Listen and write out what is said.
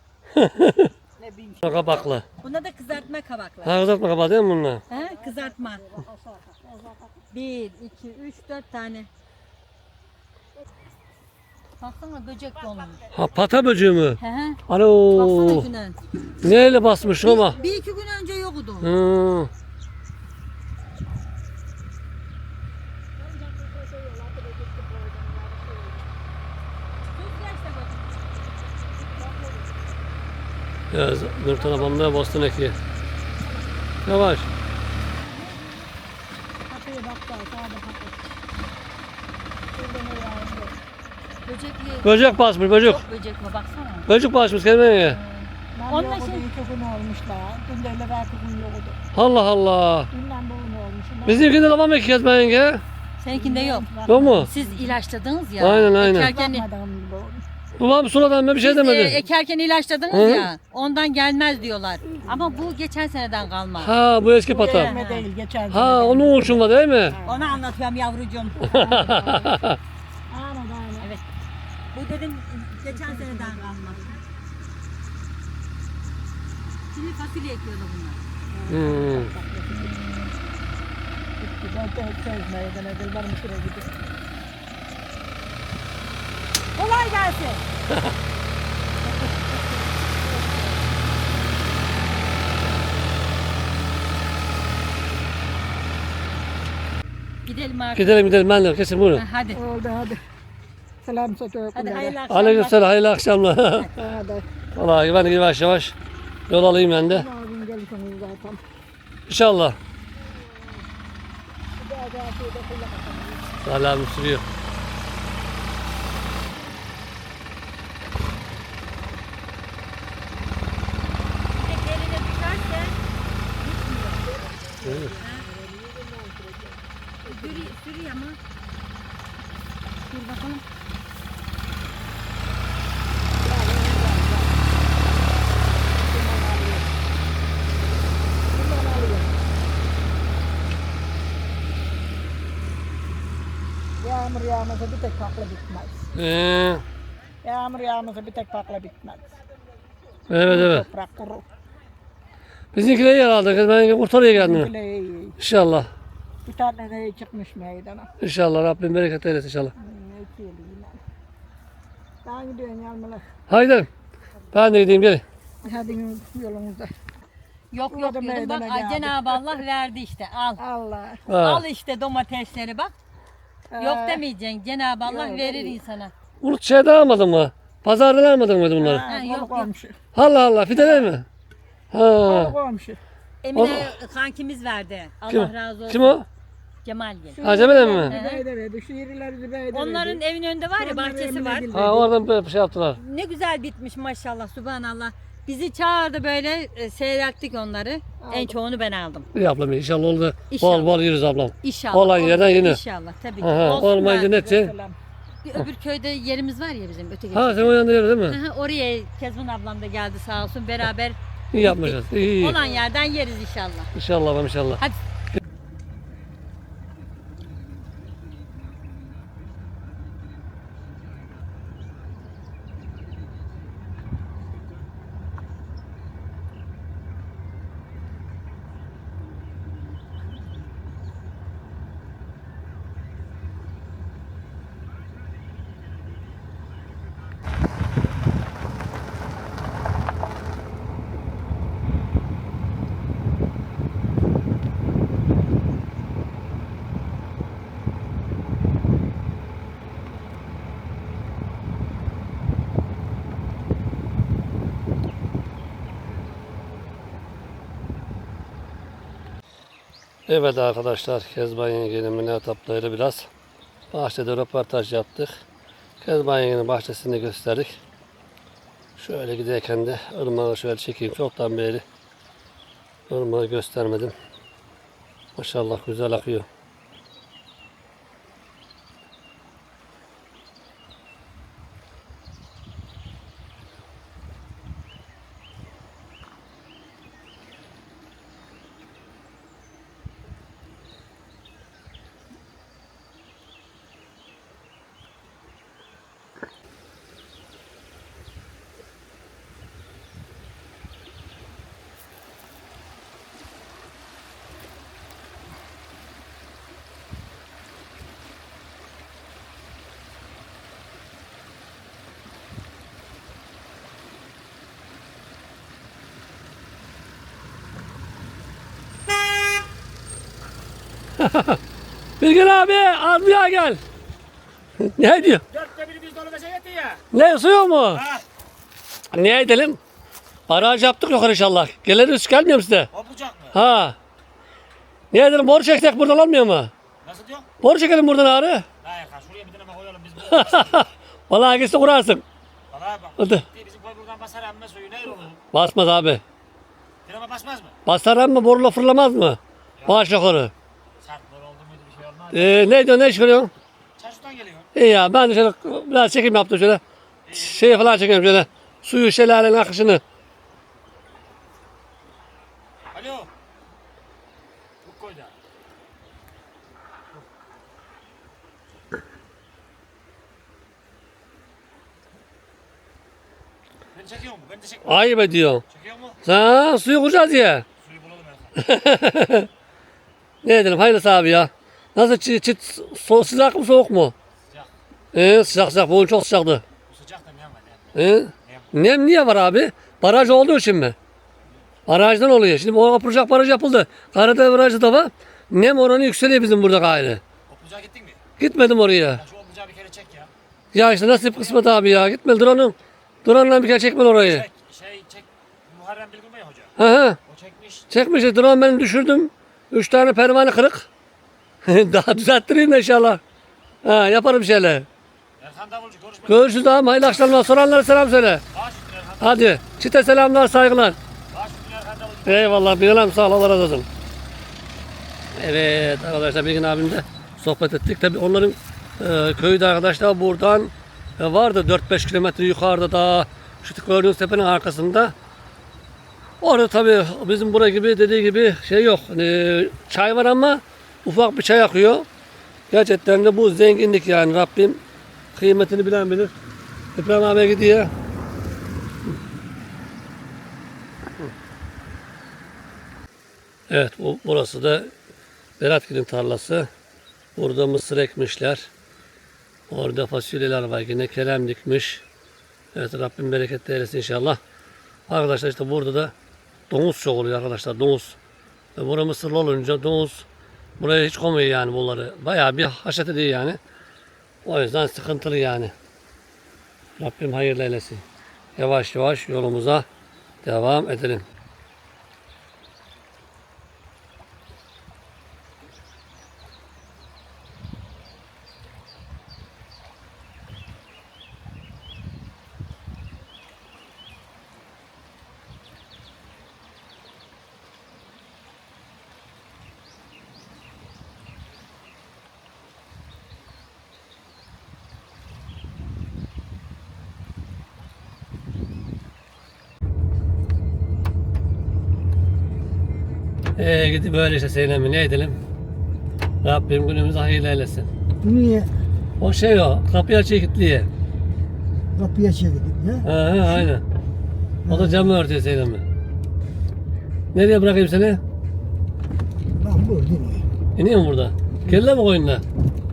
ne bileyim. Kabaklı. Bunda da kızartma kabaklar. Ha kızartma kabağı değil mi bunlar? He, kızartma. Bir, iki, üç, dört tane. Baksana böcek dolmuş. Ha pata böceği mi? He he. Alo. Baksana şuna. Neyle basmış ama? Bir iki gün önce yoktu. Hı. Ya Nurten abamda bastın eki. Yavaş. Kapıya baksa sağda kapı. Şurada ne var? Böcekli. Böcek basmış böcek. Çok böcek mi baksana. Böcek basmış kendine. Onunla yokudu, şey- iki gün olmuşlar. Dün de öyle belki gün yokudu. Allah Allah. Dünden bugün olmuş. Bizimkinde de var mı kez yenge? Seninkinde yok. Yok mu? Siz ilaçladınız ya. Aynen, aynen. Ekerken. Ulan suladan ben bir şey siz, e, demedi. ekerken ilaçladınız Hı. ya. Ondan gelmez diyorlar. Ama bu geçen seneden kalma. Ha bu eski Bu pata. gelme değil, geçen sene Ha onun uçun var değil mi? Onu anlatıyorum yavrucuğum. Dedim geçen seneden kalma. Şimdi fasulye ekiyordu bunlar. Hmm. Kolay gelsin. Gidelim artık. Gidelim gidelim ben de kesin buyurun. Ha, Hadi. Oldu hadi. Selam söyle Hadi hayırlı akşamlar. Aleykümselam hayırlı akşamlar. Hadi. Vallahi ben yavaş yavaş yol alayım ben de. Abim gelirsiniz zaten. İnşallah. Evet. sürüyor, sürüyor ama. Dur bakalım. Yağmur yağmasa bir tek pakla bitmez. Ee, Yağmur yağmasa bir tek pakla bitmez. evet evet. Toprak kuru. Bizimkiler yer aldı. Kız ben kurtarıyor kendini. Bile iyi, iyi. İnşallah. Bir tane de çıkmış meydana. İnşallah Rabbim bereket eylesin inşallah. Hmm. Daha gidiyorsun yalmalar. Haydi. Ben de gideyim gelin. Hadi yolumuzda. Yok yok da dedim bak meydana geldi. Cenab-ı Allah verdi işte al. Allah. Ha. Al işte domatesleri bak. Yok Ee, demeyeceksin. Cenab-ı Allah Yok, verir iyi. insana. Unut şeyde almadın mı? Pazardan almadın mı bunları? Ha, yok, yok. komşu. Allah Allah fideler mi? Ha. Komşu. Emine kankimiz verdi. Allah Kim? razı olsun. Kim o? Cemal. Ha Cemile mi? Zübeyde verdi. Şu irileri Zübeyde Onların evin önünde var ya bahçesi var. Ha oradan böyle bir şey yaptılar. Ne güzel bitmiş maşallah subhanallah. Bizi çağırdı böyle e, seyrettik onları. En çoğunu ben aldım. İyi ablam inşallah oldu. İnşallah. Bol bol yeriz ablam. İnşallah. Olan Olur. yerden yine. İnşallah tabii ki. Aha, Olsun olmayınca da. ne edeceksin? Selam. Bir öbür köyde yerimiz var ya bizim öteki. Ha sen o yanda yeri değil mi? Aha, Oraya Kezban ablam da geldi sağ olsun beraber İyi yapmışız. İyi iyi. olan yerden yeriz inşallah. İnşallah ablam inşallah. Hadi Evet arkadaşlar Kezban yengenin münetaplarıyla biraz bahçede röportaj yaptık. Kezban yengenin bahçesini gösterdik. Şöyle giderken de ırmağı şöyle çekeyim. Çoktan beri ırmağı göstermedim. Maşallah güzel akıyor. Bilgin abi almaya gel. ne diyor? Dörtte biri biz dolu beşe yetti ya. Ne suyu mu? Ha, Ne edelim? Baraj yaptık yukarı inşallah. Geliriz gelmiyor mu size? o bucak mı? Ha. Ne edelim boru çeksek buradan olmuyor mu? Nasıl diyor? Boru çekelim buradan ağrı. Hayır, ha, şuraya bir tane koyalım biz bu. Vallahi hangisi kurarsın. Valla bak. Hadi. Bizim koy buradan basar emme suyu ne olur? Basmaz abi. Direme basmaz mı? Basar ama boruyla fırlamaz mı? Baş yukarı. Sert böyle oldu muydu bir şey olmaz. Ee, ne diyorsun ne iş görüyorsun? Çarşıdan geliyor. İyi ya ben de şöyle biraz çekim yaptım şöyle. Şey falan çekiyorum şöyle. Suyu şelalenin akışını. Alo. Bu koy da. Ben çekiyor mu? Ben de çek. Ayıp ediyorsun. Çekiyor mu? Sen suyu kuracağız ya. Suyu bulalım Erkan. Ne edelim hayırlısı abi ya. Nasıl çit, çit so, sıcak mı soğuk mu? Sıcak. Ee, sıcak sıcak bugün çok sıcaktı. Bu sıcak da nem var nem. Ee, nem niye var abi? Baraj olduğu için mi? Barajdan oluyor. Şimdi o yapılacak baraj yapıldı. Karadağ barajı da var. Nem oranı yükseliyor bizim burada gayrı. O bucağa gittin mi? Gitmedim oraya. Ya şu o bucağı bir kere çek ya. Ya işte nasip kısmet abi ya. Gitme drone'un. Drone'la bir kere çekmedi orayı. Çek, şey çek. Muharrem Bilgin Bey hoca. Hı hı. O çekmiş. Çekmiş drone ben düşürdüm. Üç tane pervane kırık. Daha düzelttireyim inşallah. Ha, yaparım bir şeyler. Erkan Davulcu konuşma. Görüşürüz abi. Hayırlı akşamlar. Soranlara selam söyle. Baş üstüne Erkan. Hadi. Çite selamlar, saygılar. Baş üstüne Erkan Davulcu. Eyvallah. Bilgin sağ ol. Allah razı olsun. Evet arkadaşlar Bilgin abimle sohbet ettik. Tabii onların e, köyü de arkadaşlar buradan e, vardı 4-5 kilometre yukarıda daha şu gördüğünüz tepenin arkasında. Orada tabii bizim bura gibi dediği gibi şey yok. E, çay var ama ufak bir çay akıyor. Gerçekten de bu zenginlik yani Rabbim kıymetini bilen bilir. İbrahim abi gidiyor. Evet bu, burası da Beratgil'in tarlası. Burada mısır ekmişler. Orada fasulyeler var. Yine kerem dikmiş. Evet Rabbim bereket eylesin inşallah. Arkadaşlar işte burada da domuz çok oluyor arkadaşlar domuz. Ve bura mısırlı olunca domuz buraya hiç koymuyor yani bunları. Bayağı bir haşet ediyor yani. O yüzden sıkıntılı yani. Rabbim hayırlı eylesin. Yavaş yavaş yolumuza devam edelim. Ee, gidip böyle işte Zeynep'i ne edelim? Rabbim günümüzü hayırlı eylesin. Niye O şey o, kapıyı açıyor kilitliye. kapıya çevirdim ya? Ha, ha, aynen. O da camı örtüyor Zeynep'i. Nereye bırakayım seni? Ben buradayım. İneyim mi burada? Kelle mi koyunla?